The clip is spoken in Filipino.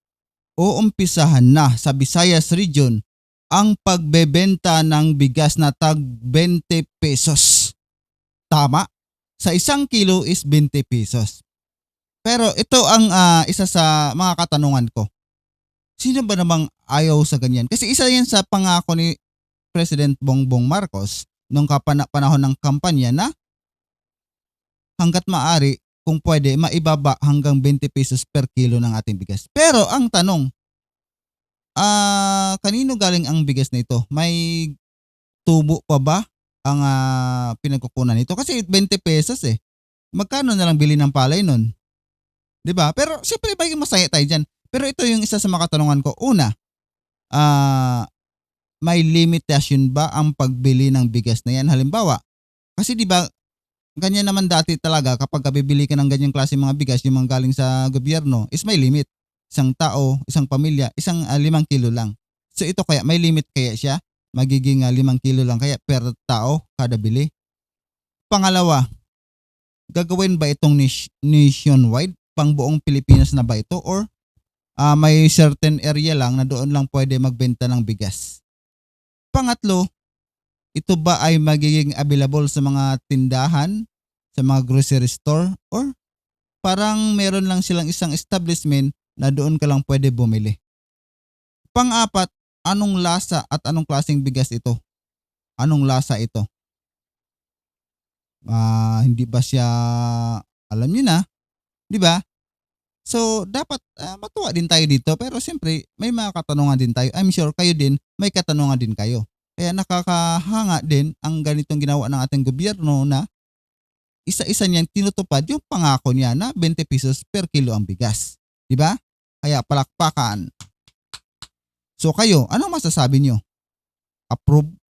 uumpisahan na sa Visayas Region ang pagbebenta ng bigas na tag 20 pesos. Tama? Sa isang kilo is 20 pesos. Pero ito ang ah, isa sa mga katanungan ko. Sino ba namang ayaw sa ganyan? Kasi isa yan sa pangako ni President Bongbong Marcos nung kapana- panahon ng kampanya na hanggat maari kung pwede, maibaba hanggang 20 pesos per kilo ng ating bigas. Pero ang tanong, ah kanino galing ang bigas na ito? May tubo pa ba ang ah, pinagkukunan nito? Kasi 20 pesos eh. Magkano na lang bili ng palay nun? 'Di ba? Pero siyempre bagay masaya tayo dyan. Pero ito yung isa sa mga katanungan ko. Una, ah may limitasyon ba ang pagbili ng bigas na yan? Halimbawa, kasi 'di ba ganyan naman dati talaga kapag ka bibili ka ng ganyang klase mga bigas, yung mga galing sa gobyerno, is may limit. Isang tao, isang pamilya, isang ah, limang kilo lang. So ito kaya, may limit kaya siya? Magiging ah, limang kilo lang kaya per tao kada bili. Pangalawa, gagawin ba itong nation- nationwide? Pang buong Pilipinas na ba ito? Or ah, may certain area lang na doon lang pwede magbenta ng bigas? Pangatlo, ito ba ay magiging available sa mga tindahan, sa mga grocery store, or parang meron lang silang isang establishment na doon ka lang pwede bumili? Pang-apat, anong lasa at anong klaseng bigas ito? Anong lasa ito? Ah, hindi ba siya alam niyo na, 'di ba? So, dapat ah, matuwa din tayo dito pero siyempre may mga katanungan din tayo. I'm sure kayo din may katanungan din kayo. Kaya nakakahanga din ang ganitong ginawa ng ating gobyerno na isa-isa niyang tinutupad yung pangako niya na 20 pesos per kilo ang bigas. Di ba? Kaya palakpakan. So kayo, anong masasabi niyo? Approve